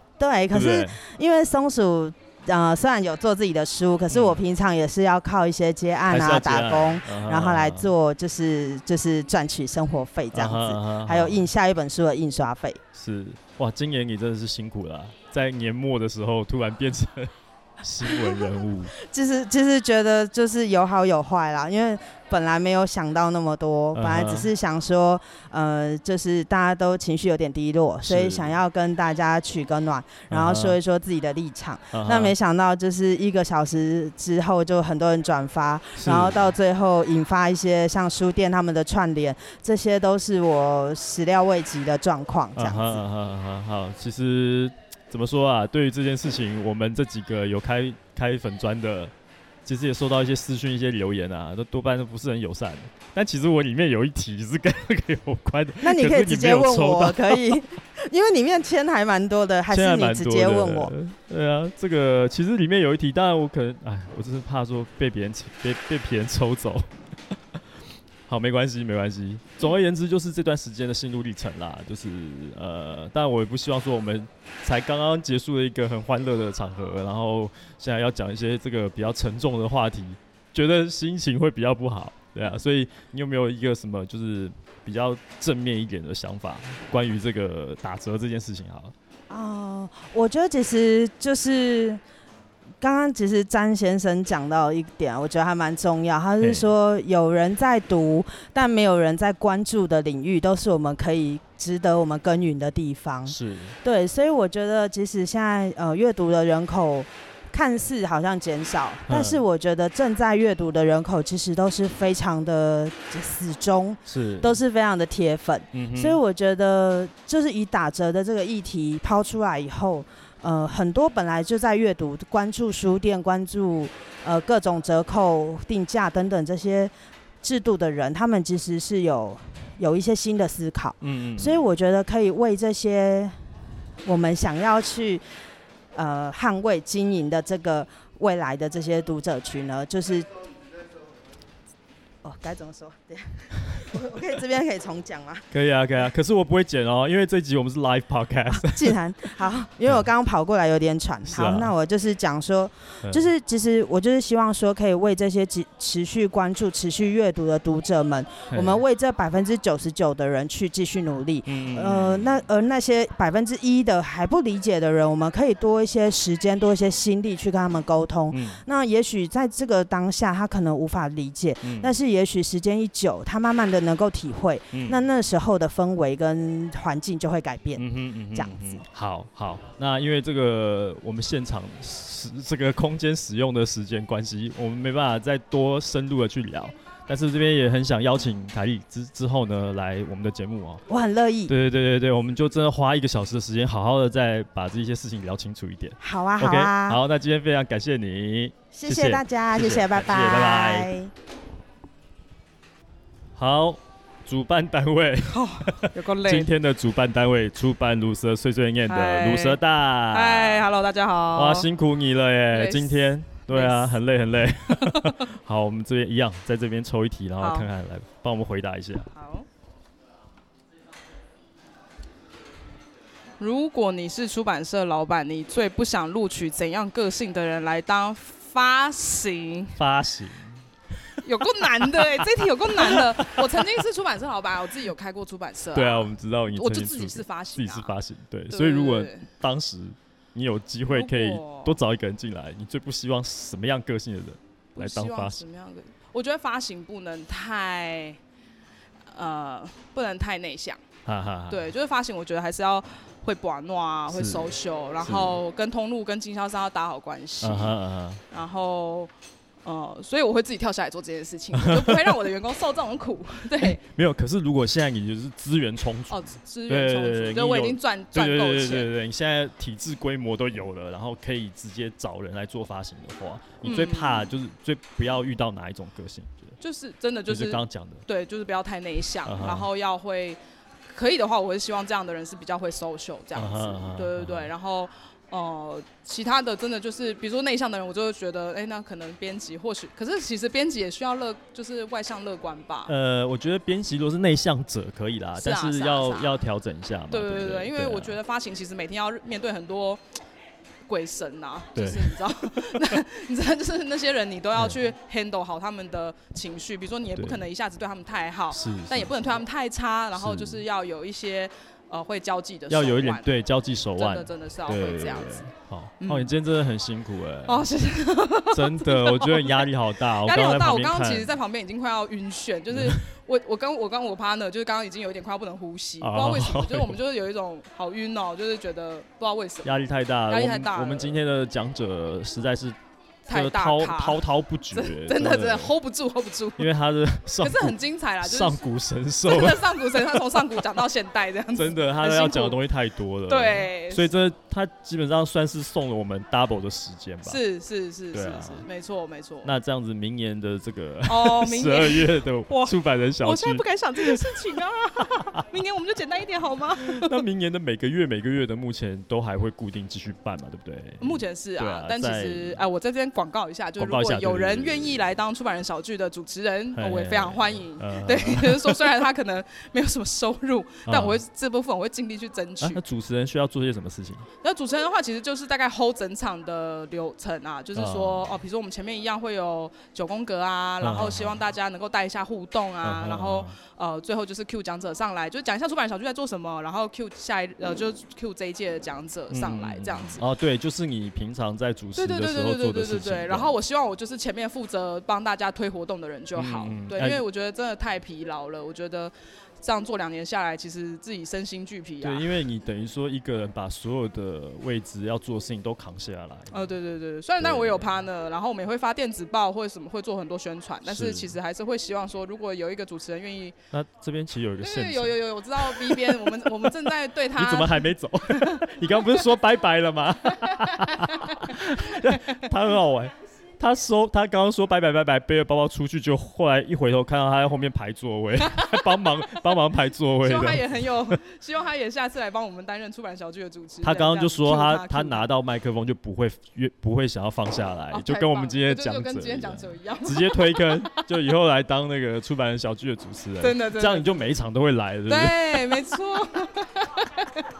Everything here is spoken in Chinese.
对，可对不是对因为松鼠。呃，虽然有做自己的书，可是嗯我平常也是要靠一些接案还是要啊、接案打工，嗯哼然后来做就是就是赚取生活费这样嗯哼子，嗯哼还有嗯印下一本书的印刷费。是哇，今年你真的是辛苦了啊、在年末的时候突然变成 新闻人物，就是就是觉得就是有好有坏啦，因为本来没有想到那么多，嗯哼本来只是想说，呃，就是大家都情绪有点低落，所以是嗯想要跟大家取个暖，然后说一说自己的立场。嗯哼那没想到就是一个小时之后就很多人转发，是然后到最后引发一些像书店他们的串联，这些都是我始料未及的状况，这样嗯哼子。嗯哼嗯哼好，其实怎么说啊？对于这件事情，我们这几个有开开粉砖的，其实也收到一些私讯、一些留言啊，都多半都不是很友善。但其实我里面有一题是跟 这个有关的，那你嗯可可是以你直没接有问抽我到，可以， 因为里面签还蛮多的，还现在是蛮你多直接的问我。。 对啊，这个其实里面有一题，当然我可能，哎，我真是怕说被别人被被别人抽走。 好，没关系，没关系。总而言之，就是这段时间的心路历程啦，就是呃，但我也不希望说我们才刚刚结束了一个很欢乐的场合，然后现在要讲一些这个比较沉重的话题，觉得心情会比较不好，对啊。所以你有没有一个什么就是比较正面一点的想法，关于这个打折这件事情？好了，哦，我觉得其实就是刚刚其实詹先生讲到一点，啊我觉得还蛮重要。他嘿是说有人在读，但没有人在关注的领域，都是我们可以值得我们耕耘的地方。是，对，所以我觉得即使现在呃阅读的人口。看似好像减少，但是嗯我觉得正在阅读的人口其实都是非常的死忠，是，都是非常的铁粉。嗯哼，所以我觉得，就是以打折的这个议题抛出来以后，呃，很多本来就在阅读、关注书店、关注呃各种折扣、定价等等这些制度的人，他们其实是有有一些新的思考。嗯嗯，所以我觉得可以为这些我们想要去呃捍卫经营的这个未来的这些读者群呢，就是哦该怎么说？ 对，我我可以这边可以重讲吗？可以啊，可以啊。可是我不会剪哦，因为这集我们是 live podcast，竟 然好，因为我刚刚跑过来有点喘。是好，啊那我就是讲说，嗯 就是其实我就是希望说，可以为这些持持续关注、持续阅读的读者们，我们为这百分之九十九的人去继续努 力。嗯呃，那而那些百分之一的还不理解的人，我们可以多一些时间、多一些心力去跟他们沟通。嗯那也许在这个当下，他可能无法理解，嗯但是也许时间一久，他慢慢的能够体会，嗯那那时候的氛围跟环境就会改变。嗯哼嗯哼这样嗯哼子好好，那因为这个我们现场使这个空间使用的时间关系，我们没办法再多深入的去聊。但是这边也很想邀请凯莉之之后呢来我们的节目哦。我很乐意。对对对对对，我们就真的花一个小时的时间，好好的再把这些事情聊清楚一点。好啊，好 OK，啊，好，那今天非常感谢你。谢谢谢谢大家，谢谢谢谢，拜谢谢拜拜。好，主办单位，有够今 累。天的主办单位出版《卤蛇碎碎念》的嗨卤蛇大，嗨，Hello，大家好。啊哇，辛苦你了耶，累死今天。对啊，累死很累很累。 好，我们这边一样，在这边抽一题，然后好看看来帮我们回答一下。好。如果你是出版社老板，你最不 想 录取怎样个性的人来当发行？发行有够难的哎、这题有够难的。我曾经是出版社老板，我自己有开过出版社、对啊，我，们知道你我就曾经自己出是发行、自啊，己是发行，对，对所以如果对对对当时你有机会可以如果多找一个人进来，你最不希望什么样个性的人来当我希发望行？什么样的？我觉得发行不能太，呃，不能太内向。哈哈哈，对，就是发行，我觉得还是要会把诺啊，会啊是 social，然后跟通路、跟经销商要打好关系，啊哈啊哈，然后。呃，所以我会自己跳下来做这件事情，我就不会让我的员工受这种苦。 对，没有。可是如果现在你就是资源充足，哦，资对源对充对足，对就我已你有经赚对赚对够对对钱对，对，你现在体制规模都有了，然后可以直接找人来做发行的话，你最怕嗯就是最不要遇到哪一种个性？你觉得就是真的就就是是刚刚讲的，对，就是不要太内向啊哈然后要会，可以的话，我会希望这样的人是比较会 social 这样啊子哈啊哈对对啊对。哈然后，呃，其他的真的就是，比如说内向的人，我就会觉得，哎、那可能编辑或许，可是其实编辑也需要乐，就是外向乐观吧。呃，我觉得编辑如果是内向者可以啦，啊是啊但是是啊要是啊要调整一下嘛。对对对不对，对，啊因为我得。觉得发行其实每天要面对很多鬼神呐、对就是你知道， 那你知道就是那些人，你都要去 handle 好他们的情绪，比如说你也不嗯对可能一下子对他们太好，是，但也不能对他们太差，然后就是是要有一些呃会交际的手要腕，有一点对交际手真腕的，真的是要对会这样子。。好，嗯哦，你今天真的很辛苦哎，哦，谢谢。真的，我觉得你压力好大，我压力刚刚好在大，旁我边刚刚其实看，在旁边已经快要晕眩，就是 我我跟我跟我 partner 就是刚刚已经有一点快要不能呼吸，哦不知道为什么，就是我哎呦们就是有一种好晕哦，就是觉得不知道为什么压力太大了，压力我太们大我们了今天的讲者实在是这太个大滔咖，滔滔不绝，真的真的 hold 不住 hold 不住，因为他的上可是很古精彩啦，就是上古 神兽真，的上古神，他从上古讲到现代这样子，真的，他很要辛讲的苦东西太多了，，对，所以这他基本上算是送了我们 double 的时间吧。是是是是对啊是，没错没错。那这样子，明年的这个哦，明十年二月的哇出版人小我聚现在，不敢想这件事情啊！明年我们就简单一点好吗？ 那明年的每个月每个月的目前都还会固定继续办嘛，对不对？目前是对啊，啊但其实在哎、我在这边广告一下，就广如告一果下有对人对对愿意来当出版人小聚的主持人，嘿我也非常欢迎。呃对，就是 说虽然他可能没有什么收入，但我会啊这部分我会尽力去争取啊。那主持人需要做些什么事情？那主持人的话，其实就是大概 hold 整场的流程啊，就是说嗯哦，比如说我们前面一样会有九宫格啊，然后嗯希望大家能够带一下互动啊，然后呃，最后就是 Q 讲者上来，就讲一下出版小区在做什么，然后 Q 下一呃，就是 Q 这一届的讲者上来这样子。嗯哦，对，就是你平常在主持对对的时对对候对做对的对事对情。对，然后我希望我就是前面负责帮大家推活动的人就好，嗯嗯嗯对，哎因为我觉得真的太疲劳了，我觉得这样做两年下来，其实自己身心俱疲啊对，。因为你等于说一个人把所有的位置要做的事情都扛下来。呃，对对对，虽然当然我有对 partner，然后我们也会发电子报或者什么，会做很多宣传，但是是其实还是会希望说，如果有一个主持人愿意，那这边其实有一个对陷对阱有，有有，我知道 B 边，我们我们正在对你怎么他，还没走？ 你刚刚不是说拜拜了吗？ 他很好玩。他收，他刚刚说拜拜拜拜，背着包包出去，就后来一回头看到他在后面排座位， 帮忙帮忙排座位希望他的。也很有， 希望他也下次来帮我们担任出版小剧的主持人。他刚刚就说这样 cue 他他他 cue 拿到麦克风就不会越不会想要放下来哦，就太跟我棒们了今天对就讲跟今天者讲者一样， 直接推坑，就以后来当那个出版人小剧的主持人，真的真这的样你就每一场都会来，对不对？对，没 错，